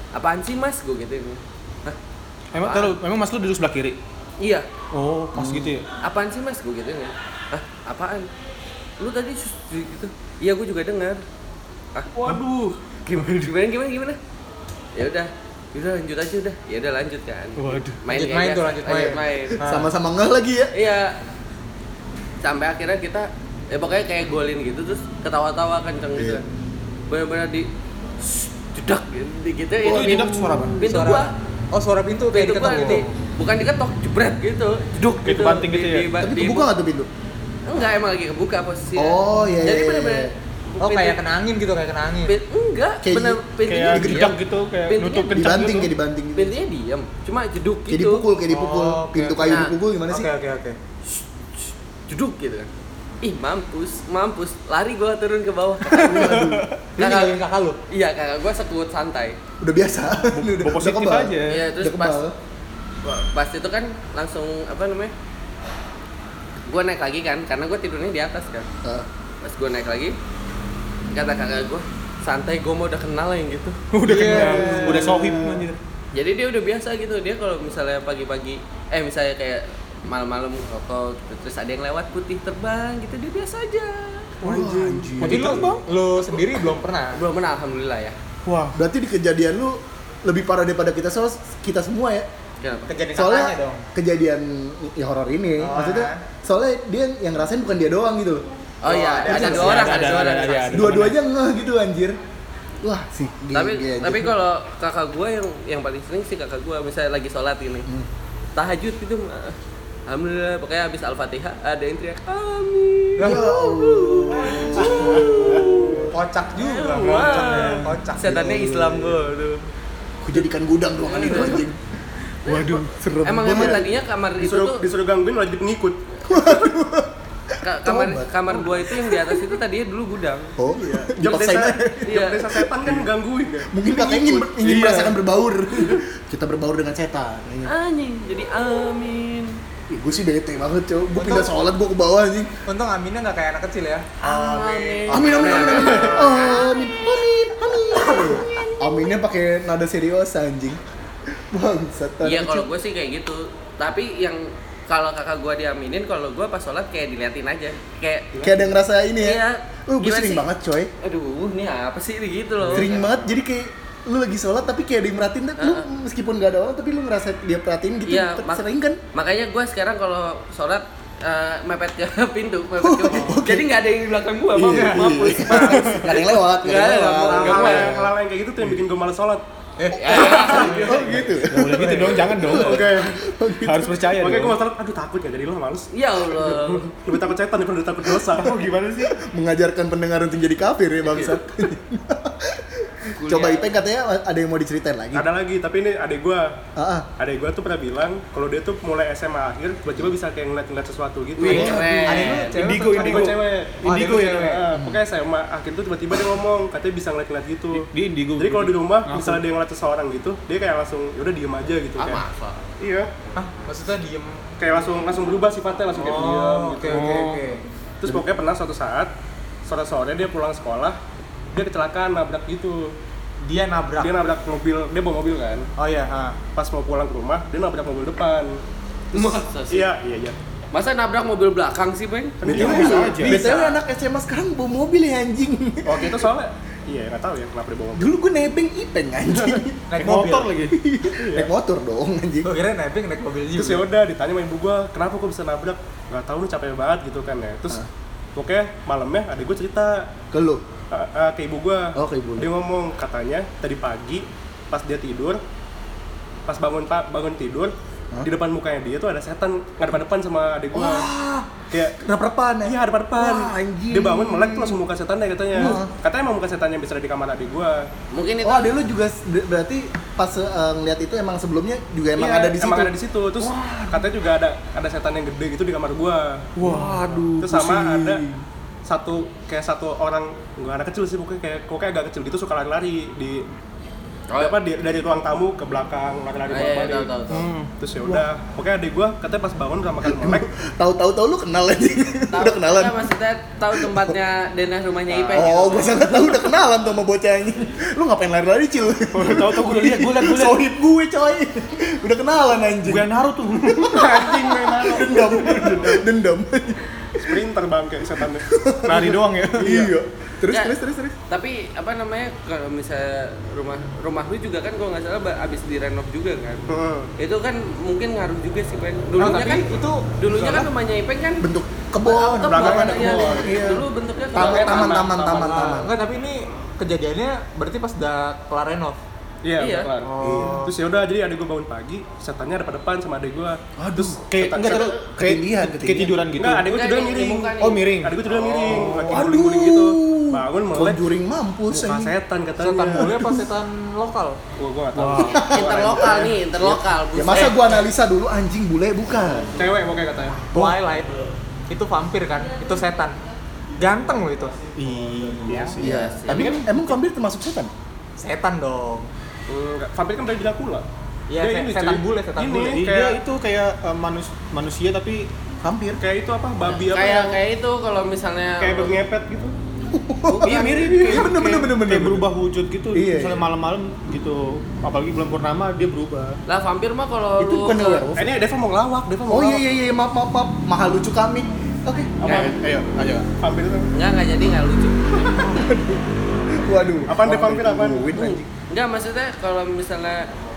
apaan sih mas gue gitu Hah? Emang taruh, emang mas lu duduk sebelah kiri? iya Oh, pas gitu ya? apaan sih mas gue gitu Hah? apaan lu tadi sus- gitu iya gue juga dengar ah Waduh, gimana gimana gimana gimana ya udah udah lanjut aja udah ya udah lanjut kan Waduh. main Lanjut kayak main tuh, biasa. lanjut main. Ah. Sama-sama ngeh lagi ya. Iya. Sampai akhirnya kita ya pokoknya kayak golin gitu terus ketawa-tawa kenceng gitu. Iya. Benar-benar di jedak gitu. gitu. Itu Ini jedak suara apa? Pintu Suara- gua Oh, suara pintu pintu kayak gua diketok gitu. di, bukan diketok jebret gitu. Jeduk Kayak kebanting gitu ya? Tapi kebuka nggak tuh pintu? Enggak emang lagi kebuka posisinya. Oh, iya, Jadi iya, iya. benar-benar Oh, pintu- kayak kena angin gitu, kayak kena angin. pin- enggak, Kayak benar di- pintunya Kayak diam. jedak gitu, kayak Pintunya- nutup kencang Dibanting kayak gitu. dibanting. gitu. Pintunya diam, cuma jeduk gitu. Kayak dipukul, kayak dipukul. Oh, oke, Pintu oke. kayu Nah. dipukul gimana sih? Oke, oke, oke. jeduk gitu kan. Ih, mampus, mampus. Lari gua turun ke bawah. Ini Kakak- ninggalin kakak lu. Iya kakak gue sekut santai. Udah biasa. Udah Bawa positif kebal. aja. Iya terus Eh, Udah pas kebal. pas itu kan langsung apa namanya? Gue naik lagi kan karena gue tidurnya di atas kan. Ah. Pas gue naik lagi kata kakak gue santai gue mau udah kenal yang gitu. Udah Iya. kenyang, udah sohib anjir. Jadi dia udah biasa gitu dia kalau misalnya pagi-pagi eh misalnya kayak malam-malam rokok gitu, terus ada yang lewat putih terbang gitu dia biasa aja. Wah, anjir. Tapi lu, lu sendiri belum pernah. Nah, Belum pernah alhamdulillah ya. Wah, Berarti di kejadian lu lebih parah daripada kita soal kita semua ya. Kenapa? Kejadian kakaknya Soalnya dong. kejadian ya horor ini Oh, maksudnya ah. soalnya dia yang ngerasain bukan dia doang gitu. Oh iya, ada- ada ada- dua orang, ada- ada dua ada- orang. ada- ada- Dua-duanya ngeh gitu anjir. Wah, sih. tapi tapi kalau kakak gua yang yang paling sering sih kakak gua misalnya lagi sholat ini Hmm. tahajud gitu eh, alhamdulillah pokoknya habis al-fatihah ada yang teriak amin Ya Allah. Kocak juga, Wah. kocak ya, kocak. setannya Islam gua tuh Ku jadikan gudang ruangan itu anjing. waduh. Serem Iya. emang banget. emang tadinya kamar itu disuruh tuh disuruh gangguin malah jadi pengikut. ka- kamar kamar gua itu yang di atas itu tadinya dulu gudang Oh iya. Jam Dipaksain desa, aja. Iya. jam desa setan kan gangguin kan. Mungkin kakak ingin ingin Iya. merasakan berbaur. Kita berbaur dengan setan. anjing jadi amin Gue sih bete banget, cow. Gue pindah sholat, gue ke bawah anjing. Untung aminnya nggak kayak anak kecil ya. amin Amin, amin, amin, amin, amin, amin, amin. Aminnya pakai nada serius anjing. Bang, setan. iya kalau gua sih kayak gitu tapi yang kalau kakak gua diaminin kalau gua pas sholat kayak diliatin aja kayak Kayak ada yang ngerasa ini ya. Iya. Uh, gue Gimana sering sih? banget, coy. aduh ini apa sih ini gitu loh Sering banget, jadi kayak lu lagi sholat tapi kayak ada yang merhatiin tapi lu meskipun gak ada orang tapi lu ngerasa dia perhatiin gitu Iya, ter- mak- sering kan makanya gue sekarang kalau sholat eh, mepet ke pintu, mepet ke jadi nggak ada yang di belakang gue, mampus, Oh, Iya, mampus. gak ada yang lewat gak ada yang lewat Nggak ada, nggak Hal-hal boleh. yang- hal-hal yang kayak gitu tuh yang bikin gue malas sholat oh gitu Nggak boleh gitu dong, jangan dong. Harus percaya Makanya gue dong. malas sholat, aduh takut gak jadi lo males Ya Allah, Lebih takut setan daripada takut dosa Oh, gimana sih? mengajarkan pendengar untuk jadi kafir ya bangsat coba Ipeng katanya ya, ada yang mau diceritain lagi Ada lagi, tapi ini adik gue ah, ah. Adek gua tuh pernah bilang kalau dia tuh mulai SMA akhir tiba-tiba bisa kayak ngeliat-ngeliat sesuatu gitu. wih Iya. Ada lu keren. cewek Indigo, apa Adik indigo. gua cewek. Oh, adik Indigo lu ya. cewek. Eh, pokoknya SMA akhir tuh tiba-tiba dia ngomong katanya bisa ngeliat-ngeliat gitu. Dia indigo. Jadi kalau di rumah Ngaku. misalnya dia ngeliat seseorang gitu, dia kayak langsung ya udah diem aja gitu Ah, kayak. maaf. Iya. Hah, maksudnya diem. Kayak langsung langsung berubah sifatnya langsung kayak diam Oh, oke gitu. oke oke. Terus pokoknya pernah suatu saat sore-sore dia pulang sekolah dia kecelakaan nabrak gitu. Dia nabrak. Dia nabrak mobil, dia bawa mobil kan. Oh iya, ha. Pas mau pulang ke rumah dia nabrak mobil depan. Masa sih? Iya, iya, Kan iya. Masa nabrak mobil belakang sih, Bang? Iya, BTW, bisa aja. BTW anak SMA sekarang bawa mobil ya anjing Waktu itu Oh, soalnya iya nggak tahu ya kenapa dia bawa mobil. Dulu gue nebeng Ipeng anjing Naik Naik mobil. motor lagi. Naik motor dong anjing Gue kira naik naik mobil Terus juga. ya udah ditanya sama ibu gua, kenapa kok bisa nabrak? Nggak tahu nih capek banget gitu kan ya. Terus Ah. pokoknya malamnya adik gua cerita Ke lu? eh, eh, ke ibu gua. Oh, ke ibu lu. Dia ngomong katanya tadi pagi pas dia tidur pas bangun pa- bangun tidur di depan mukanya dia tuh ada setan ngadep depan sama adik gua. Kayak Rep-repan ya? Iya, ada depan. Wah, anjing. Dia bangun melek tuh langsung muka setan deh katanya. Katanya emang muka setannya bisa ada di kamar adik gua. Mungkin itu Oh, ada lu juga s- de- berarti pas eh, ngeliat itu emang sebelumnya juga emang ada Iya, di situ. Emang ada di situ. Terus katanya juga ada ada setan yang gede gitu di kamar gua. Waduh. Terus sama pusing. ada satu kayak satu orang nggak anak kecil sih pokoknya kayak pokoknya agak kecil gitu suka lari-lari di Oh. iya, apa di- dari ruang tamu ke belakang lari-lari Ah, iya, iya, tahu, balik. tahu, Hmm. tahu. Terus ya udah, pokoknya adik gua katanya pas bangun udah makan melek. Tahu-tahu tahu lu kenal aja. Tahu- udah kenalan. Nggak, maksudnya tahu tempatnya denah rumahnya Gitu. Ipeng. oh, gue sangat tahu udah kenalan tuh sama bocah ini. Lu ngapain lari-lari cil? Iya, Tahu-tahu gue lihat, gue lihat, gue lihat. Sohib gue coy. Udah kenalan anjing. Gue naruh tuh. Anjing mainan. Dendam. Dendam. Sprinter bang kayak setannya. Nari doang ya. iya. Terus Ya. terus terus terus. Tapi apa namanya kalau misalnya rumah rumah lu juga kan kalau nggak salah ba- abis direnov juga kan. Hmm. Heeh. Itu kan mungkin ngaruh juga sih Bang. Nah, Oh, Dulunya tapi kan itu dulunya kan rumahnya Ipeng kan Bentuk kebon, Apa, belakang bangunan, ada iya, kebon. Iya. Dulu bentuknya Taman, kayak taman, taman, Taman, taman, taman. taman. Enggak, tapi ini kejadiannya berarti pas udah kelar renov. Iya, Iya. udah kelar. Oh. Terus ya udah jadi adik gua bangun pagi, setannya ada pada depan sama adik gua. Aduh. Kayak enggak terus kayak Ketindihan, kayak ketindihan. tiduran gitu. Enggak, adik gua Enggak, tidur ini miring. bukan, ini. Oh, miring. Adik gua tidur miring, lagi Waduh. guling-guling gitu. Bangun melek. Conjuring mampus Muka anjing. setan katanya. Setan Iya. bule apa setan lokal? Gua gua nggak tahu. interlokal nih, interlokal. Ya buset. masa gua analisa dulu anjing bule bukan. Cewek pokoknya katanya. Oh. Twilight. Itu vampir kan? Itu setan. Ganteng loh itu. Iya sih. Iya. sih. Tapi emang vampir termasuk setan? Setan dong. Enggak, vampir kan dari Dracula. Iya, Dia se- ini, setan cuy. bule, setan Ini, bule. Iya, Kayak, itu kayak eh, manus- manusia tapi Vampir. kayak itu apa babi ya? apa kayak yang- kayak itu kalau misalnya kayak berngepet gitu. Iya mirip. Iya, bener, bener, bener, bener. Kayak berubah wujud gitu. Iya, iya. Misalnya malam-malam gitu. Apalagi bulan purnama dia berubah. lah vampir mah kalau Itu lu bukan ke- werewolf. Eh, ini Deva mau ngelawak, Deva mau Oh iya ngelawak. iya iya maaf maaf maaf. Mahal lucu kami. Oke. Apa? Ayo, ayo. Vampir itu. kan, Enggak, enggak jadi enggak lucu. Waduh. Apaan deh vampir apaan? Duit anjing. Enggak, maksudnya kalau misalnya